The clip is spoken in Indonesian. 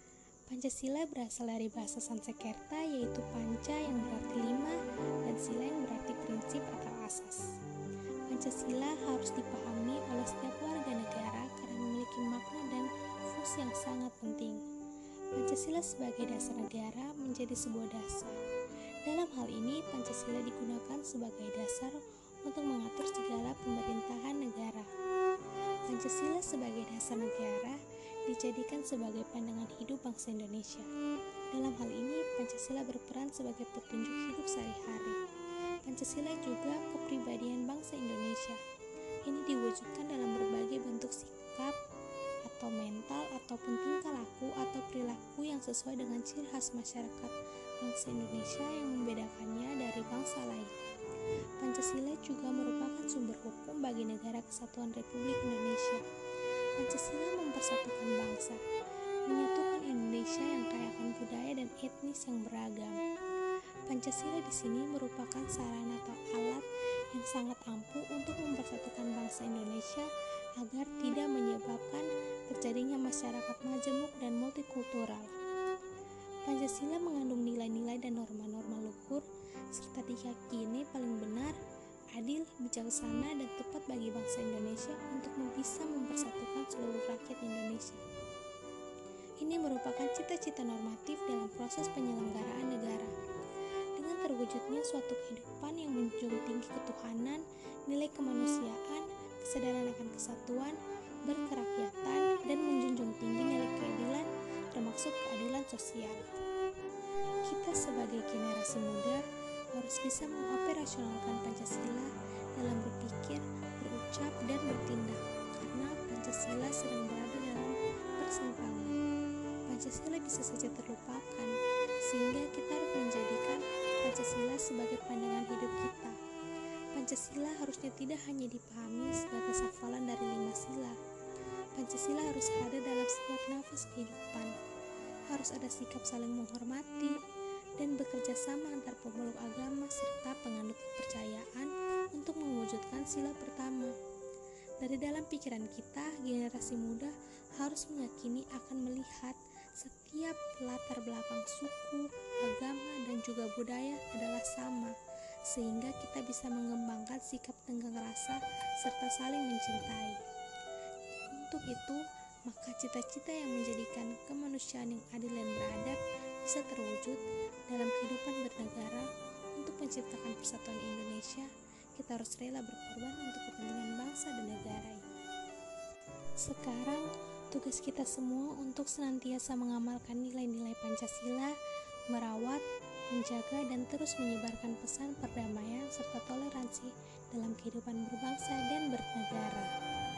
Pancasila berasal dari bahasa Sanskerta yaitu panca yang berarti lima dan sila yang berarti prinsip atau asas. Pancasila harus dipahami oleh setiap warga negara karena memiliki makna dan fungsi yang sangat penting. Pancasila sebagai dasar negara menjadi sebuah dasar dalam hal ini, Pancasila digunakan sebagai dasar untuk mengatur segala pemerintahan negara. Pancasila sebagai dasar negara dijadikan sebagai pandangan hidup bangsa Indonesia. Dalam hal ini, Pancasila berperan sebagai petunjuk hidup sehari-hari. Pancasila juga kepribadian bangsa Indonesia. Ini diwujudkan dalam berbagai bentuk sikap atau mental ataupun tingkah laku atau perilaku yang sesuai dengan ciri khas masyarakat bangsa Indonesia yang membedakannya kesatuan Republik Indonesia. Pancasila mempersatukan bangsa, menyatukan Indonesia yang kaya akan budaya dan etnis yang beragam. Pancasila di sini merupakan sarana atau alat yang sangat ampuh untuk mempersatukan bangsa Indonesia agar tidak menyebabkan terjadinya masyarakat majemuk dan multikultural. Pancasila mengandung nilai-nilai dan norma-norma luhur serta diyakini paling benar, bijaksana, dan tepat bagi bangsa Indonesia untuk bisa mempersatukan seluruh rakyat Indonesia. Ini merupakan cita-cita normatif dalam proses penyelenggaraan negara. Dengan terwujudnya suatu kehidupan yang menjunjung tinggi ketuhanan, nilai kemanusiaan, kesadaran akan kesatuan, berkerakyatan, dan menjunjung tinggi nilai keadilan, termasuk keadilan sosial. Kita sebagai generasi muda harus bisa mengoperasionalkan Pancasila dalam berpikir, berucap, dan bertindak karena Pancasila sedang berada dalam persimpangan. Pancasila bisa saja terlupakan, sehingga kita harus menjadikan Pancasila sebagai pandangan hidup kita. Pancasila harusnya tidak hanya dipahami sebagai hafalan dari lima sila, Pancasila harus hadir dalam setiap nafas kehidupan. Harus ada sikap saling menghormati dan bekerja sama antar pemeluk agama serta penganut kepercayaan untuk mewujudkan sila pertama. Dari dalam pikiran kita, generasi muda harus meyakini akan melihat setiap latar belakang suku, agama, dan juga budaya adalah sama, sehingga kita bisa mengembangkan sikap tenggang rasa serta saling mencintai. Untuk itu, maka cita-cita yang menjadikan kemanusiaan yang adil dan beradab bisa terwujud dalam kehidupan bernegara untuk menciptakan persatuan Indonesia. Kita harus rela berkorban untuk kepentingan bangsa dan negara. Sekarang, tugas kita semua untuk senantiasa mengamalkan nilai-nilai Pancasila, merawat, menjaga, dan terus menyebarkan pesan perdamaian serta toleransi dalam kehidupan berbangsa dan bernegara.